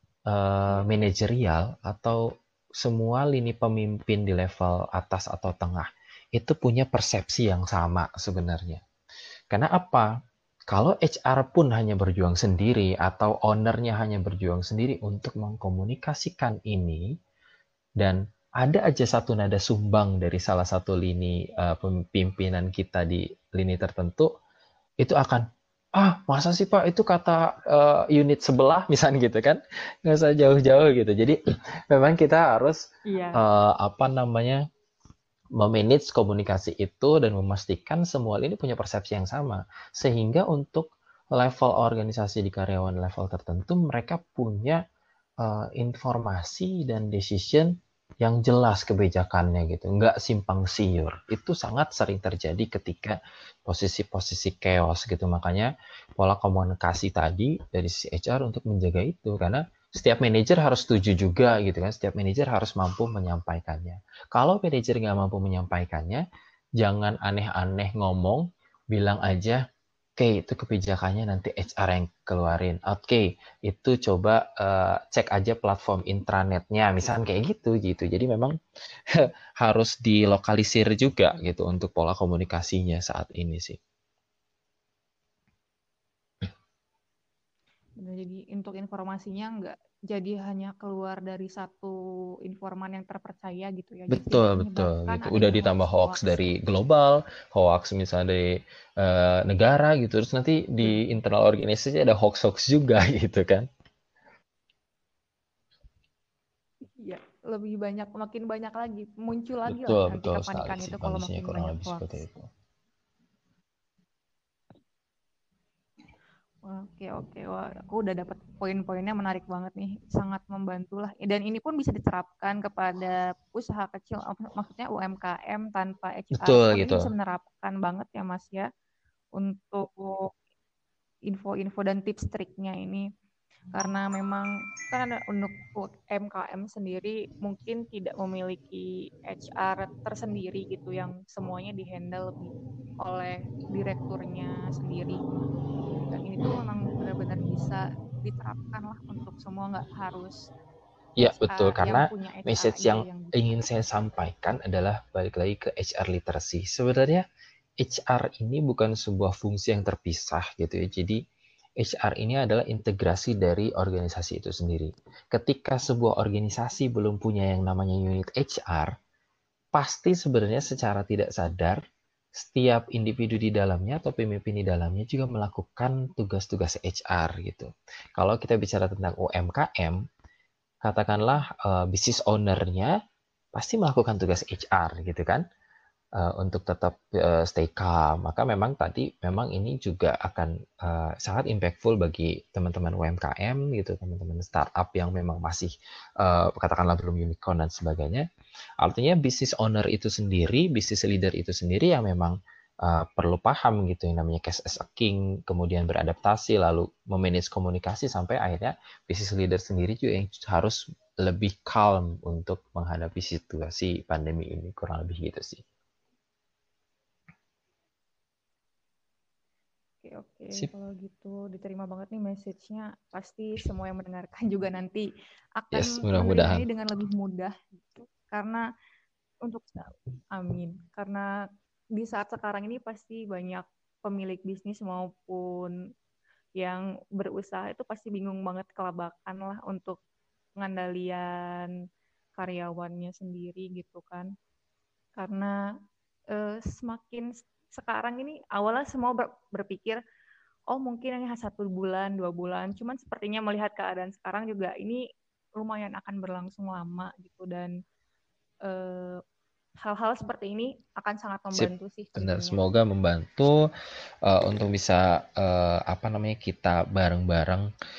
uh, manajerial atau semua lini pemimpin di level atas atau tengah itu punya persepsi yang sama sebenarnya. Karena apa? Kalau HR pun hanya berjuang sendiri atau ownernya hanya berjuang sendiri untuk mengkomunikasikan ini dan ada aja satu nada sumbang dari salah satu lini uh, pimpinan kita di lini tertentu itu akan ah masa sih pak? Itu kata uh, unit sebelah misalnya gitu kan. Nggak usah jauh-jauh gitu. Jadi memang kita harus iya. uh, apa namanya memanage komunikasi itu dan memastikan semua ini punya persepsi yang sama sehingga untuk level organisasi di karyawan level tertentu mereka punya uh, informasi dan decision yang jelas kebijakannya gitu, nggak simpang siur. Itu sangat sering terjadi ketika posisi-posisi chaos gitu. Makanya pola komunikasi tadi dari si HR untuk menjaga itu karena setiap manajer harus setuju juga gitu kan. Setiap manajer harus mampu menyampaikannya. Kalau manajer nggak mampu menyampaikannya, jangan aneh-aneh ngomong, bilang aja Oke, itu kebijakannya nanti HR yang keluarin. Oke, itu coba uh, cek aja platform intranetnya, misalnya kayak gitu gitu. Jadi memang harus dilokalisir juga gitu untuk pola komunikasinya saat ini sih. Jadi untuk informasinya nggak jadi hanya keluar dari satu informan yang terpercaya gitu ya. Betul, Jadi betul. Gitu. Udah ditambah hoax, hoax dari global, hoax misalnya dari uh, negara gitu. Terus nanti di hmm. internal organisasi ada hoax-hoax juga gitu kan. Iya, lebih banyak, makin banyak lagi, muncul lagi betul, lah betul kepanikan itu kalau makin banyak hoax. Itu. Oke oke, wah aku udah dapat poin-poinnya menarik banget nih, sangat membantu lah. Dan ini pun bisa diterapkan kepada usaha kecil, maksudnya UMKM tanpa HR. Betul Tapi gitu. Bisa menerapkan banget ya Mas ya untuk info-info dan tips triknya ini. Karena memang kan untuk UMKM sendiri mungkin tidak memiliki HR tersendiri gitu yang semuanya dihandle oleh direkturnya sendiri dan ini tuh memang benar-benar bisa diterapkan lah untuk semua nggak harus Ya betul karena message yang, yang ingin saya sampaikan adalah balik lagi ke HR literacy. Sebenarnya HR ini bukan sebuah fungsi yang terpisah gitu ya. Jadi HR ini adalah integrasi dari organisasi itu sendiri. Ketika sebuah organisasi belum punya yang namanya unit HR, pasti sebenarnya secara tidak sadar setiap individu di dalamnya atau pemimpin di dalamnya juga melakukan tugas-tugas HR gitu. Kalau kita bicara tentang UMKM, katakanlah uh, business owner-nya pasti melakukan tugas HR gitu kan uh, untuk tetap uh, stay calm. Maka memang tadi memang ini juga akan uh, sangat impactful bagi teman-teman UMKM gitu, teman-teman startup yang memang masih uh, katakanlah belum unicorn dan sebagainya. Artinya business owner itu sendiri, business leader itu sendiri yang memang uh, perlu paham gitu yang namanya cash as a king, kemudian beradaptasi, lalu memanage komunikasi sampai akhirnya business leader sendiri juga yang harus lebih calm untuk menghadapi situasi pandemi ini kurang lebih gitu sih. Oke, oke. Kalau gitu diterima banget nih message-nya. Pasti semua yang mendengarkan juga nanti akan yes, mudah dengan lebih mudah gitu. Karena untuk amin. Karena di saat sekarang ini pasti banyak pemilik bisnis maupun yang berusaha itu pasti bingung banget kelabakan lah untuk pengandalian karyawannya sendiri gitu kan. Karena eh, semakin sekarang ini awalnya semua ber, berpikir oh mungkin hanya satu bulan dua bulan cuman sepertinya melihat keadaan sekarang juga ini lumayan akan berlangsung lama gitu dan eh, hal-hal seperti ini akan sangat membantu Sip, sih. Benar, semoga membantu uh, untuk bisa uh, apa namanya kita bareng-bareng